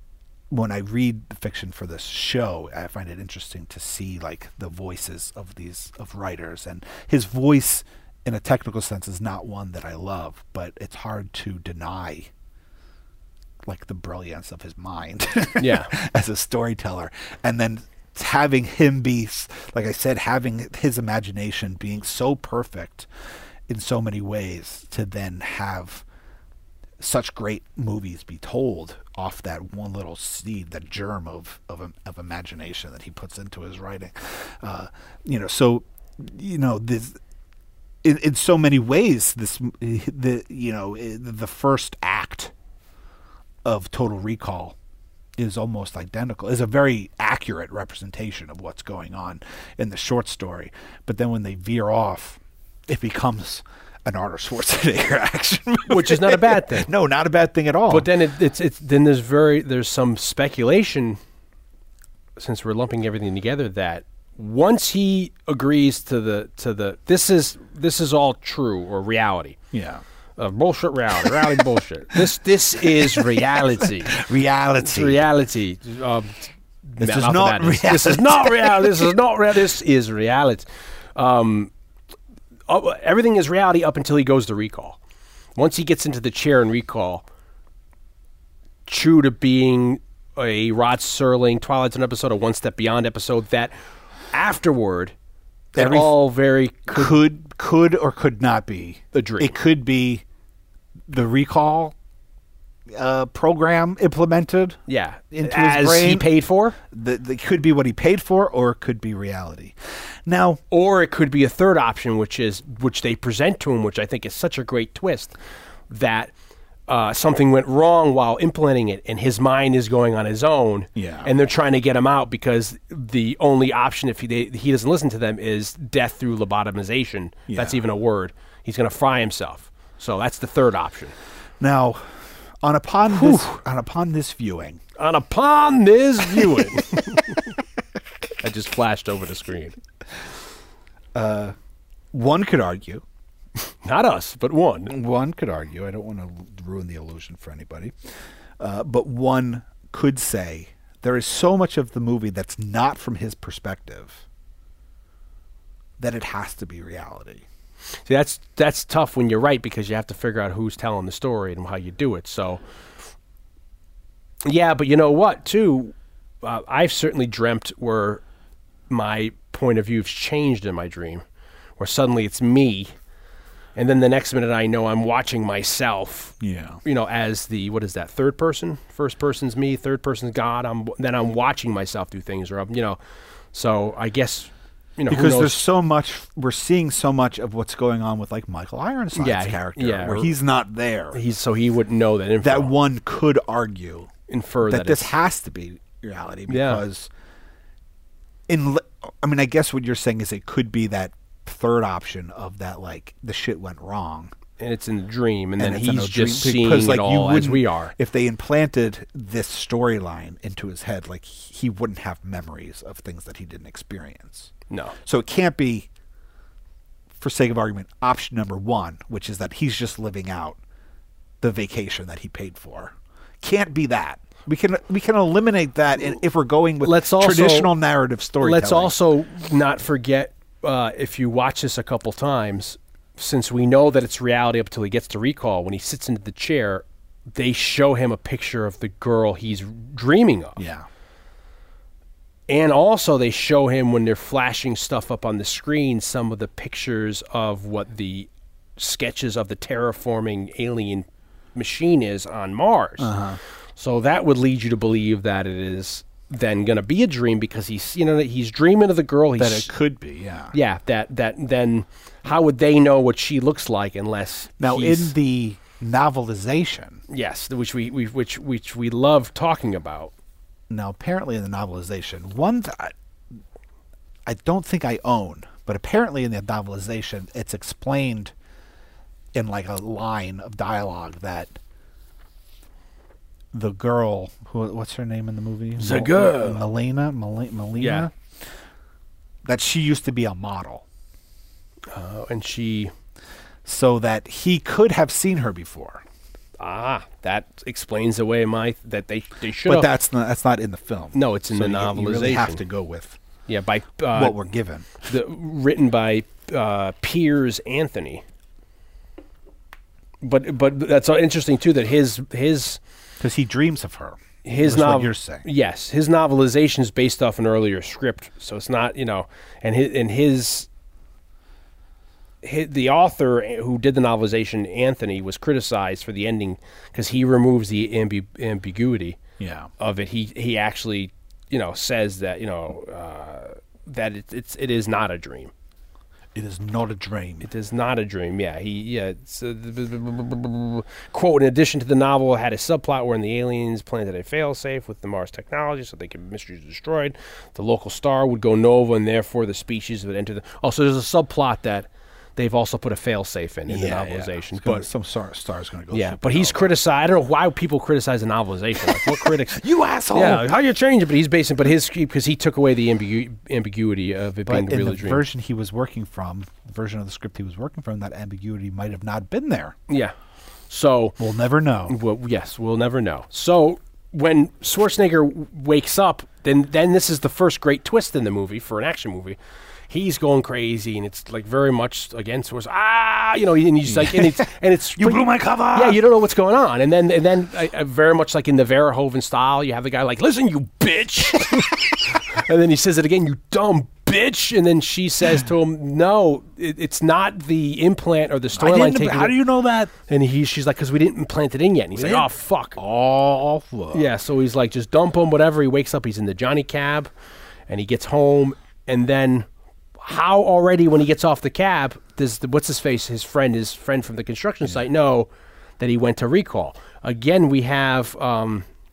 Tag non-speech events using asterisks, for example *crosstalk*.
when I read the fiction for this show, I find it interesting to see like the voices of these of writers and his voice in a technical sense is not one that I love, but it's hard to deny like the brilliance of his mind *laughs* Yeah. as a storyteller and then having him be s- like I said having his imagination being so perfect in so many ways to then have such great movies be told off that one little seed, that germ of of, of imagination that he puts into his writing. Uh, you know, so you know this. In, in so many ways, this m- the you know i- the first act of Total Recall is almost identical. is a very accurate representation of what's going on in the short story. But then when they veer off, it becomes an Arnold Schwarzenegger *laughs* action movie. Which is not a bad thing. No, not a bad thing at all. But then it, it's it's then there's very there's some speculation, since we're lumping everything together that once he agrees to the to the this is this is all true or reality. yeah, Uh, bullshit reality, reality bullshit. This this is reality. reality. reality. Um, This man, is off the not bat, This is not *laughs* real. This is not real. This is reality. Um, uh, everything is reality up until he goes to recall. Once he gets into the chair in recall, true to being a Rod Serling Twilight's an episode, a One Step Beyond episode, that afterward, they're Every- all very could, could or could not be The dream. It could be the recall uh, program implemented. yeah into his as he brain. paid for, That that could be what he paid for, or it could be reality. Now, or it could be a third option, which is which they present to him, which I think is such a great twist that uh, something went wrong while implementing it, and his mind is going on his own. Yeah. and they're trying to get him out because the only option if he they, he doesn't listen to them is death through lobotomization. if That's Yeah. even a word. He's going to fry himself. So that's the third option. now, on upon this, on upon this viewing, And upon this *laughs* viewing, I just flashed over the screen. one could argue Not us, but one. one could argue i don't want to ruin the illusion for anybody uh, but one could say there is so much of the movie that's not from his perspective that it has to be reality See, that's that's tough when you're right because you have to figure out who's telling the story and how you do it. So, yeah, but you know what? Too, uh, I've certainly dreamt where my point of view's changed in my dream, where suddenly it's me, and then the next minute I know I'm watching myself. Yeah. you know, as the what is that? Third person, first person's me, third person's God. I'm then I'm watching myself do things, or I'm you know, so I guess you know who because knows? there's so much we're seeing so much of what's going on with like michael ironside's Yeah, he- character yeah, where or- he's not there he's so he wouldn't know that info. that one could argue infer that, that, this it's- has to be reality Yeah. because in I mean I guess what you're saying is it could be that third option of that like the shit went wrong and it's in the dream, and, then it's an he's old just dream, seeing it all as wouldn't- we are. If they implanted this storyline into his head, like he wouldn't have memories of things that he didn't experience. No, So it can't be, for sake of argument, option number one, which is that he's just living out the vacation that he paid for. Can't be that. We can we can eliminate that in, if we're going with Let's also- traditional narrative storytelling. let's also not forget uh, if you watch this a couple times, since we know that it's reality up till he gets to recall. When he sits into the chair, they show him a picture of the girl he's dreaming of. yeah And also, they show him when they're flashing stuff up on the screen some of the pictures of what the sketches of the terraforming alien machine is on Mars. Uh-huh. So that would lead you to believe that it is then going to be a dream because he's you know that he's dreaming of the girl. He's, that it could be yeah. yeah, that that then how would they know what she looks like unless Now he's- in the novelization, yes, which we, we which which we love talking about. now apparently in the novelization one th- I, I don't think i own but apparently in the novelization it's explained in like a line of dialogue that the girl who what's her name in the movie the girl melina Mel- melina that she used to be a model Uh, and she so that he could have seen her before ah that explains away my that they they should but have that's not that's not in the film No, it's in So the you- novelization. you really have to go with yeah, by uh, what we're given the, written by uh, Piers Anthony. But but that's so interesting too that his his because he dreams of her his That's what novel you're saying. yes his novelization is based off an earlier script so it's not you know and his and his, hi the author who did the novelization Anthony was criticized for the ending because he removes the ambi- ambiguity yeah of it, he he actually you know says that you know uh, that it, it's it is not a dream. It is not a dream. It is not a dream. Yeah, he yeah. It's, uh, quote: In addition to the novel, it had a subplot wherein the aliens planted a failsafe with the Mars technology, so they could mysteries destroyed. The local star would go nova, and therefore the species would enter the. Oh, so there's a subplot that they've also put a failsafe in in the novelization. But But some star, star's going to go. yeah, but he's criticized. I don't know why people criticize the novelization. Like, what critics? *laughs* you asshole. Yeah, how you change it? But he's basing, but his because he took away the ambigu- ambiguity of it being But the in real the dream. version he was working from, the version of the script he was working from, that ambiguity might have not been there. yeah. So, We'll never know. well, yes, we'll never know. So when Schwarzenegger w- wakes up, then then this is the first great twist in the movie for an action movie. He's going crazy, and it's like very much against Schwarzenegger. Ah, you know, and he's like, and it's and it's *laughs* You blew my cover. Yeah, you don't know what's going on, and then and then uh, uh, very much like in the Verhoeven style, you have the guy like, "Listen, you bitch," *laughs* and then he says it again, "You dumb bitch," and then she says to him, "No, it, it's not the implant or the I storyline didn't- taking." how it." do you know that? And he, she's like, "Cause we didn't implant it in yet." And he's like, "Oh fuck." Awful. Yeah, so he's like, just dump him, whatever. He wakes up, he's in the Johnny cab, and he gets home, and then how already when he gets off the cab, does the, what's his face, his friend, his friend from the construction site, know that he went to recall? Again, we have um,